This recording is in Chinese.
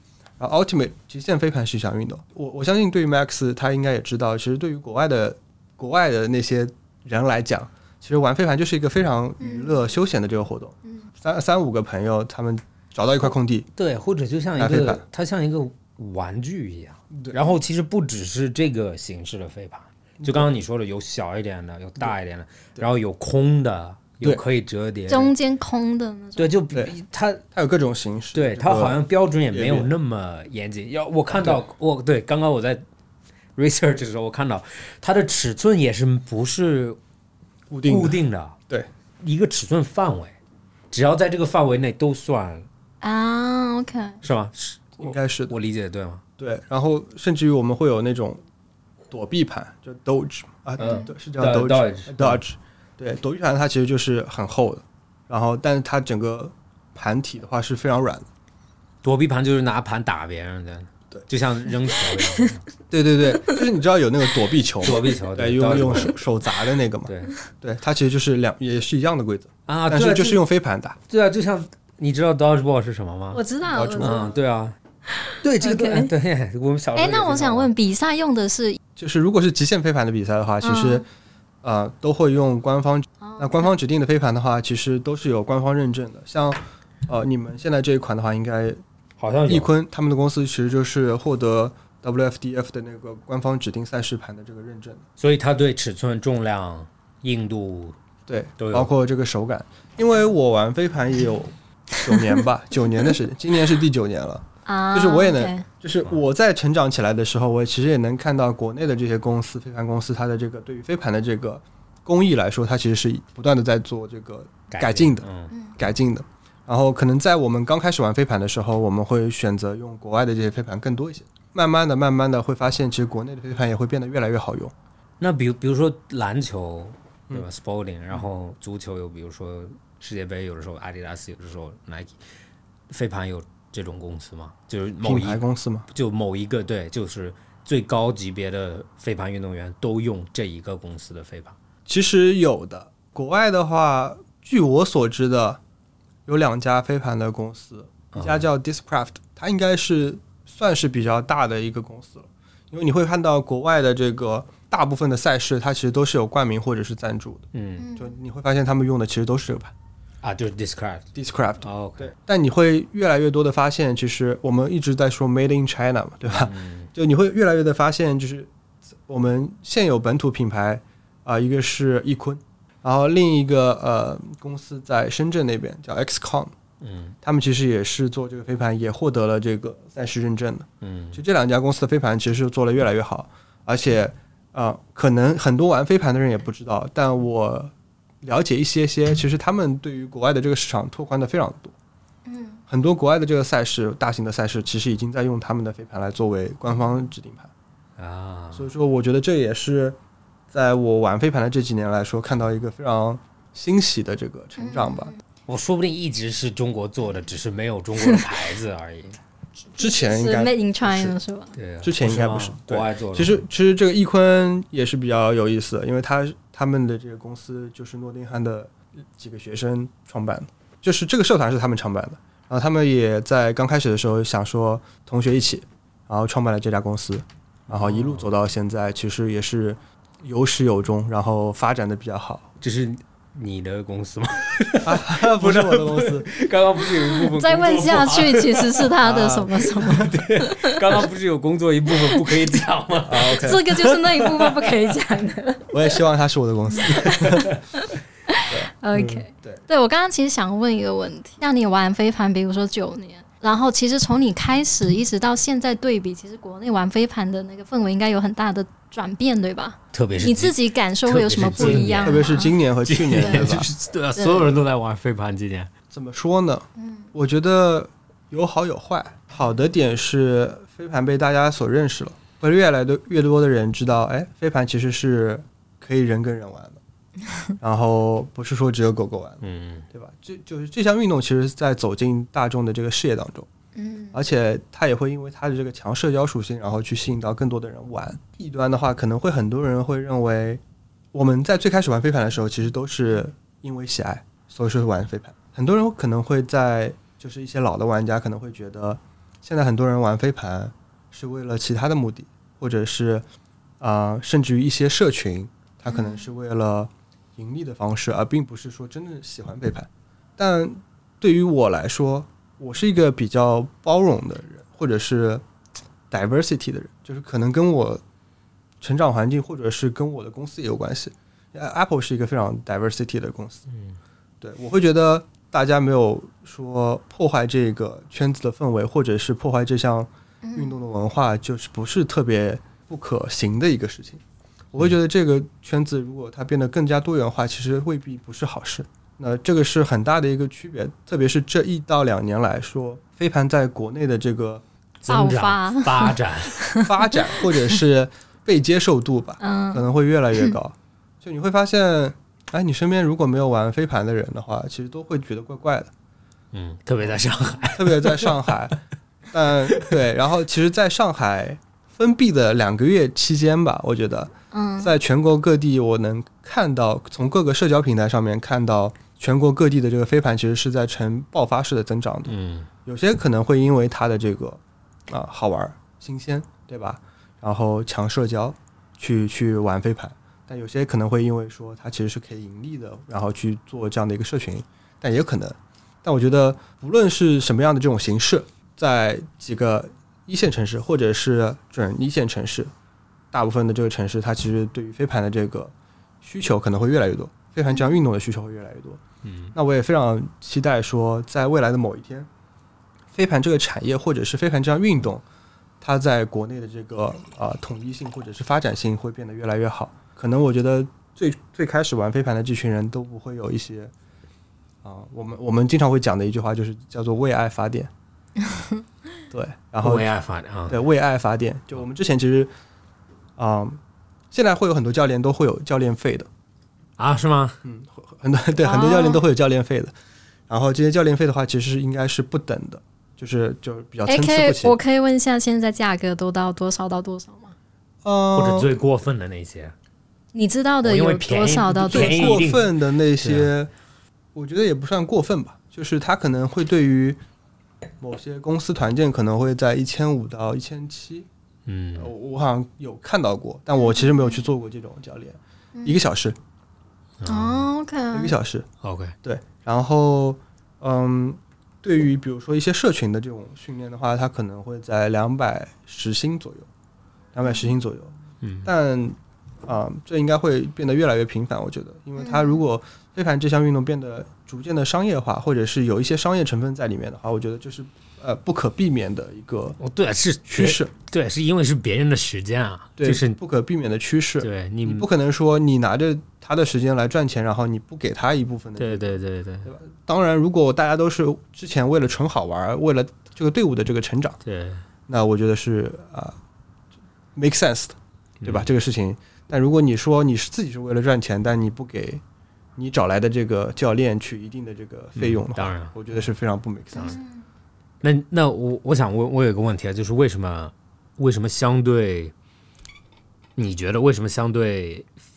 然后 Ultimate 极限飞盘是一项运动。我我相信对于 Max 他应该也知道，其实对于国外的国外的那些人来讲，其实玩飞盘就是一个非常娱乐休闲的这个活动。嗯三三五个朋友他们找到一块空地，对，或者就像一打飞个盘，它像一个玩具一样。然后其实不只是这个形式的飞盘，就刚刚你说的，有小一点的，有大一点的，然后有空的，有对可以折叠的，中间空的那种，对，就对它它有各种形式。对这它个好像标准也也没有没那么严谨。要我看到我对刚刚我在 research 的时候，我看到它的尺寸也是不是固定固的。定的，对，一个尺寸范围，只要在这个范围内都算啊，OK，是吗？是应该是的我理解的对吗？对，然后甚至于我们会有那种躲避盘，就 dodge 啊，嗯对，是叫 Do- dodge dodge， dodge，对，躲避盘它其实就是很厚的，然后但是它整个盘体的话是非常软的。躲避盘就是拿盘打别人的，对就像扔球一 样，对对对，就是你知道有那个躲避球嘛， 躲避球对，到哎用时候用手手砸的那个嘛，对对，它其实就是两也是一样的规则，啊，但对是啊，就是用飞盘打。对啊，就像你知道 dodgeball 是什么吗我？知道，我我知知道道。嗯，对啊，对这个对 OK 对，我们小时候哎，也那经我常想玩问，比赛用的是就是如果是极限飞盘的比赛的话，其实、呃都会用官方哦那官方指定的飞盘的话，其实都是有官方认证的，像。呃，你们现在这一款的话，应该好像易有坤他们的公司其实就是获得 WFDF 的那个官方指定赛事盘的这个认证，所以它对尺寸、重量、硬度，对都，有包括这个手感。因为我玩飞盘也有九年吧，九年的时间，今年是第九年了。啊，就是我也能 OK 就是我在成长起来的时候，我其实也能看到国内的这些公司，飞盘公司它的这个对于飞盘的这个工艺来说，它其实是不断的在做这个改进的嗯，改进的。然后可能在我们刚开始玩飞盘的时候，我们会选择用国外的这些飞盘更多一些。慢慢的、慢慢的会发现，其实国内的飞盘也会变得越来越好用。那比如比如说篮球，对吧？Sporting，然后足球有，比如说世界杯，有的时候阿迪达斯，有的时候 Nike，飞盘有这种公司吗？就是某品一牌公司嘛，就某一个对，就是最高级别的飞盘运动员都用这一个公司的飞盘。其实有的。国外的话，据我所知的，有两家飞盘的公司，一家叫 Discraft，它应该是算是比较大的一个公司了，因为你会看到国外的这个大部分的赛事，它其实都是有冠名或者是赞助的，嗯嗯就你会发现他们用的其实都是这个牌啊，就是 describe。 Discraft。 OK，对，但你会越来越多的发现，其实我们一直在说 Made in China 嘛，对吧？嗯就你会越来越的发现，就是我们现有本土品牌啊、一个是易坤，然后另一个呃公司在深圳那边叫 XCOM，嗯他们其实也是做这个飞盘，也获得了这个赛事认证的。嗯就这两家公司的飞盘其实做得越来越好，而且呃，可能很多玩飞盘的人也不知道，但我了解一些些，其实他们对于国外的这个市场拓宽的非常多。嗯，很多国外的这个赛事，大型的赛事其实已经在用他们的飞盘来作为官方指定盘，啊，所以说我觉得这也是在我玩飞盘的这几年来说看到一个非常欣喜的这个成长吧。我说不定一直是中国做的，只是没有中国的牌子而 已。之前应是该 Made in China 是吧？对啊，之前应该不不是吗对国外做的。其实，其实这个易坤也是比较有意思的，因为他他们的这个公司就是诺丁汉的几个学生创办的，就是这个社团是他们创办的。然后他们也在刚开始的时候想说同学一起，然后创办了这家公司，然后一路走到现在，其实也是有始有终，然后发展的比较 好。这是你的公司吗？ 不是我的公司，刚刚不是有一 部分再工作问下不好，去，其实是他的什么什么，刚刚不是有工作一部分不可以讲吗？啊，OK，这个就是那一部分不可以讲的。我也希望他是我的公司。 OK，对，对我刚刚其实想问一个问题，像你玩飞盘，比如说九年，然后其实从你开始一直到现在对比，其实国内玩飞盘的那个氛围应该有很大的转变，对吧？ 特别是你自己感受会有什么不一样吗？啊特别是今年和去 年，对吧就？是对啊，对所有人都在玩飞盘，今年怎么说呢？我觉得有好有坏。好的点是飞盘被大家所认识了，会越来的越多的人知道，哎，飞盘其实是可以人跟人玩的，然后不是说只有狗狗玩，嗯对吧？这就是这项运动，其实在走进大众的这个视野当中，嗯而且它也会因为它的这个强社交属性，然后去吸引到更多的人玩。异端的话，可能会很多人会认为，我们在最开始玩飞盘的时候，其实都是因为喜爱，所以说玩飞盘。很多人可能会在就是一些老的玩家可能会觉得，现在很多人玩飞盘是为了其他的目的，或者是啊、呃甚至于一些社群，它可能是为了盈利的方式，而并不是说真正喜欢飞盘。但对于我来说，我是一个比较包容的人，或者是 diversity 的人，就是可能跟我成长环境，或者是跟我的公司也有关系。呃 Apple 是一个非常 diversity 的公司，嗯，对我会觉得大家没有说破坏这个圈子的氛围，或者是破坏这项嗯运动的文化，就是不是特别不可行的一个事情。我会觉得这个圈子如果它变得更加多元化，其实未必不是好事。那这个是很大的一个区别，特别是这一到两年来说，飞盘在国内的这个爆增发长发展，发展或者是被接受度吧， 嗯可能会越来越高。就你会发现，哎，你身边如果没有玩飞盘的人的话，其实都会觉得怪怪的。 嗯，特别在上海，特别在上海。但对，然后其实在上海封闭的两个月期间吧，我觉得嗯在全国各地，我能看到从各个社交平台上面看到全国各地的这个飞盘，其实是在呈爆发式的增长的。嗯有些可能会因为它的这个啊、好玩儿、新鲜，对吧？然后强社交去去玩飞盘，但有些可能会因为说它其实是可以盈利的，然后去做这样的一个社群，但也有可能。但我觉得无论是什么样的这种形式，在几个一线城市或者是准一线城市，大部分的这个城市，它其实对于飞盘的这个需求可能会越来越多，飞盘这项运动的需求会越来越多。嗯那我也非常期待说，在未来的某一天，飞盘这个产业或者是飞盘这项运动，它在国内的这个呃统一性或者是发展性会变得越来越好。可能我觉得最最开始玩飞盘的这群人都不会有一些啊、我们我们经常会讲的一句话就是叫做“为爱发电”， 对，然后为爱发展啊，对为爱发电，就我们之前其实啊、现在会有很多教练都会有教练费的。啊是吗？很多对哦很多教练都会有教练费的，然后这些教练费的话，其实应该是不等的，就是就是比较参差不，AK，齐，我哎可以问一下现在价格都到多少到多少吗？嗯或者最过分的那些，你知道的哦我因为有便宜多少到多便宜少？最过分的那些，我觉得也不算过分吧，就是它可能会对于某些公司团建可能会在一千五到一千七，嗯我我好像有看到过，但我其实没有去做过这种教练，嗯一个小时，啊哦，OK，一个小时， ，OK，对，然后嗯，对于比如说一些社群的这种训练的话，它可能会在两百时薪左右，两百时薪左右。嗯，但啊、这应该会变得越来越频繁，我觉得，因为它如果飞盘这项运动变得逐渐的商业化，或者是有一些商业成分在里面的话，我觉得这是呃不可避免的一个哦，对，是趋，势，对，是因为是别人的时间啊，对，就是嗯不可避免的趋势。对你你不可能说你拿着他的时间来赚钱，然后你不给他一部分的对对对对当然，如果大家都是之前为了纯好玩，为了这个队伍的这个成长，对，那我觉得是啊、m a k e sense 的，对嗯吧？这个事情。但如果你说你是自己是为了赚钱，但你不给你找来的这个教练去一定的这个费用的嗯话，当然我觉得是非常不 make sense 的。那那我我想问，我有一个问题啊，就是为什么为什么相对你觉得为什么相对